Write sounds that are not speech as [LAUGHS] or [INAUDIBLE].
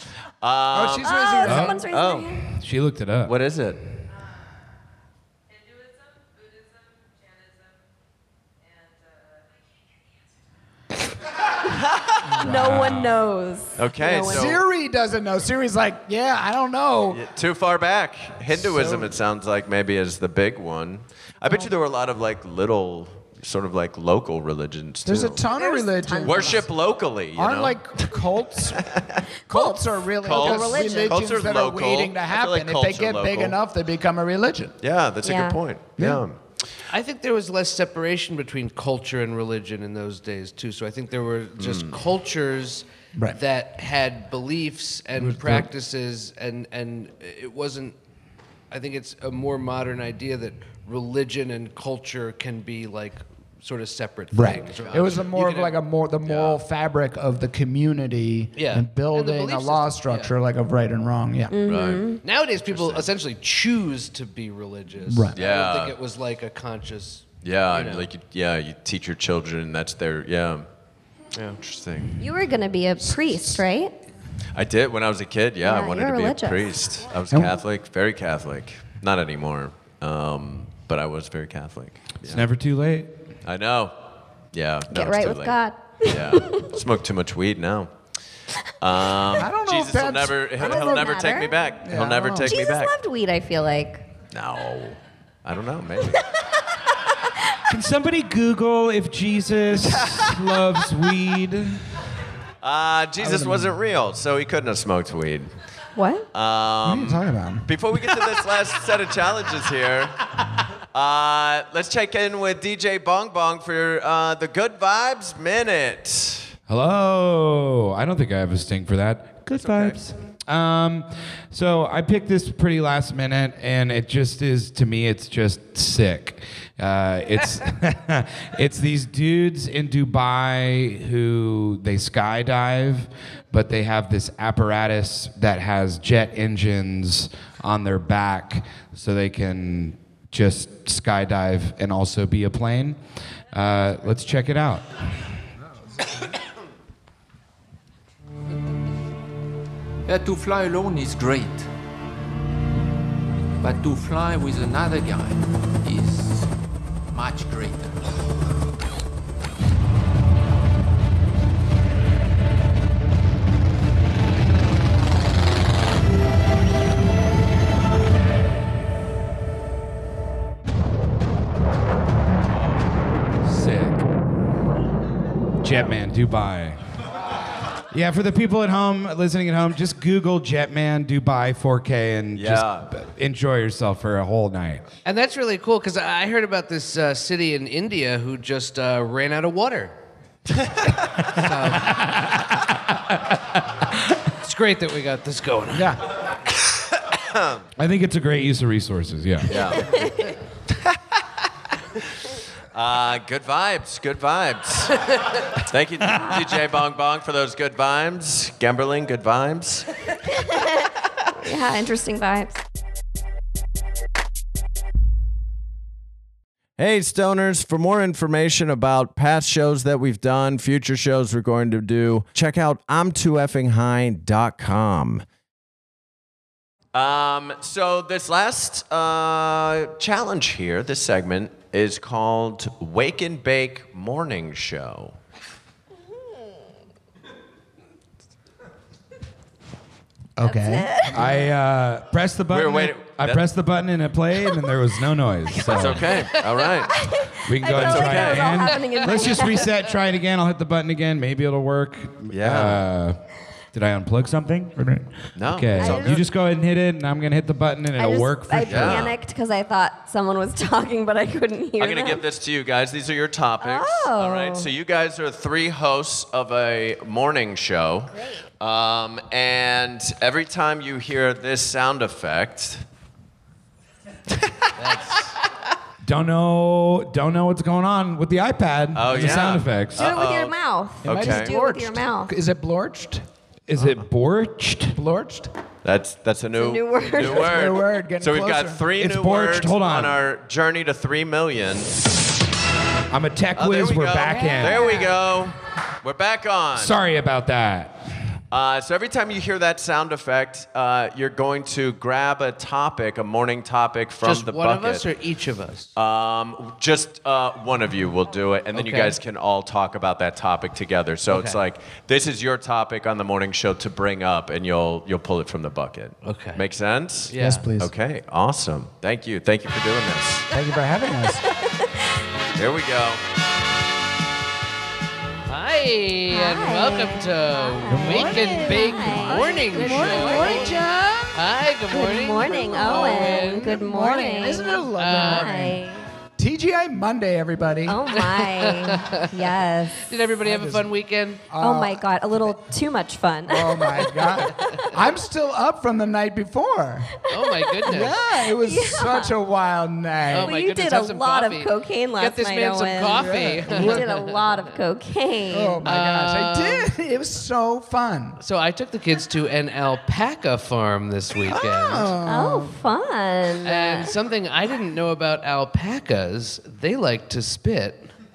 oh, she's raising Oh, her hand. someone's raising Oh. their hand. She looked it up. What is it? uh, [LAUGHS] No one knows. Okay, No one- so Siri doesn't know. Siri's like, yeah, I don't know. too far back. Hinduism, it sounds like maybe is the big one. I bet you there were a lot of like little, sort of like local religions too. There's a ton of There's religions. tons. Worship locally, you Aren't know. like cults? cults are really Cults. just Religion. religions Cults are that local. are waiting to I feel happen. like if cults they are get big local. enough, they become a religion. yeah, that's a Yeah. good point. Yeah. I think there was less separation between culture and religion in those days too. So I think there were just Hmm. cultures Right. that had beliefs and practices, and and it wasn't. I think it's a more modern idea that religion and culture can be like sort of separate things. or- It was a You more of could- like a more the moral fabric of the community Yeah. And and the building belief a law system, yeah. structure like of right and wrong. Yeah. Right. Nowadays, people essentially choose to be religious. Right. I don't Yeah. think it was like a conscious. Yeah, You know. like you, yeah, you teach your children. That's their yeah. Yeah. Interesting. You were gonna be a priest, right? I did when I was a kid. Yeah, I Yeah, wanted you're to be religious. a priest. I was And- Catholic, very Catholic. Not anymore, um, but I was very Catholic. It's never too late. I know. Yeah. no, Get it's right too with late. God. [LAUGHS] Yeah. Smoke too much weed now. I don't know Jesus if will that's never. He'll, That he'll doesn't never take me matter. back. I he'll never don't know. take Jesus me back. loved weed. I feel like. no. I don't know. [LAUGHS] Maybe. Can somebody Google if [LAUGHS] Jesus loves weed? Uh, Jesus wasn't real, so he couldn't have smoked weed. What? Uh, what are you talking about. Before we get to this [LAUGHS] last set of challenges here, uh, let's check in with DJ Bong Bong for uh, the Good Vibes Minute. Hello. I don't think I have a sting for that. Good vibes. Um, so I picked this pretty last minute, and it just is to me. It's just sick. Uh, it's [LAUGHS] it's these dudes in Dubai who they skydive, but they have this apparatus that has jet engines on their back, so they can just skydive and also be a plane. Uh, let's check it out. Yeah, to fly alone is great. But to fly with another guy is much greater. Sick. Jetman Dubai. Yeah, for the people at home listening at home, just Google Jetman Dubai 4K and Yeah. just b- enjoy yourself for a whole night. And that's really cool because I I heard about this uh, city in India who just uh, ran out of water. [LAUGHS] so, it's great that we got this going. Yeah. I think it's a great use of resources. Yeah. Uh, good vibes, good [LAUGHS] vibes. Thank you, DJ Bong Bong, for those good vibes. Gemberling, good vibes. Yeah, interesting vibes. Hey, stoners, for more information about past shows that we've done, future shows we're going to do, check out I'm too effing high.com. Um, so this last uh, challenge here, this segment is called Wake and Bake Morning Show. Okay. I uh, pressed the button. We're waiting- I that- pressed the button and it played, and there was no noise. [LAUGHS] So It's okay. All right. we can I go ahead and felt try like that it was all again. happening in my Let's just head. reset, try it again. I'll hit the button again. Maybe it'll work. Yeah. Uh, did I unplug something? No. Okay. it's all You good. just go ahead and hit it, and I'm going to hit the button, and I it'll just, work for I sure. panicked because I thought someone was [LAUGHS] talking, but I couldn't hear. I'm going to them. give this to you guys. These are your topics. All right. Oh. So you guys are three hosts of a morning show. Great. Um, and every time you hear this sound effect, Don't know, don't know what's going on with the iPad. Oh, and yeah. The sound effects. Do it with your mouth. uh, Okay. Just do it with your mouth. Is it blorched? Is it borched? Blorched? that's that's a new, new word. It's a word. new word, getting so we've got closer. three It's new borched, words hold on. our journey to three million. I'm a tech Oh, there whiz. we We're go. back in. There we go. We're back on. Sorry about that. Uh, so every time you hear that sound effect, uh, you're going to grab a topic, a morning topic from Just the one bucket. of us or each of us? Um, just uh, one of you will do it, and then you Okay. guys can all talk about that topic together. So it's Okay. like this is your topic on the morning show to bring up, and you'll you'll pull it from the bucket. Okay. make sense? Yes, Yeah. please. Okay, awesome. Thank you, thank you for doing this. Thank you for having us. Here we go. Hi, and welcome to Weekend Big Morning Good Show. morning, morning, John. Hi, good, Good morning. morning, Owen. Good morning. Uh, Isn't it lovely? Hi. TGI Monday, everybody. Oh my. yes. Uh, Did everybody have a fun weekend? oh my God. A little too much fun. Oh my god. I'm still up from the night before. Oh my [LAUGHS] goodness. Yeah, it was such a wild Oh night. my you goodness, did have a some lot of coffee. cocaine Get last this night, man Owen. some coffee. You [LAUGHS] did a lot of cocaine. Oh, my um, gosh, I did. It was so fun. [LAUGHS] So I took the kids to an alpaca farm this weekend. Oh, fun. And something I didn't know about alpacas, they like to spit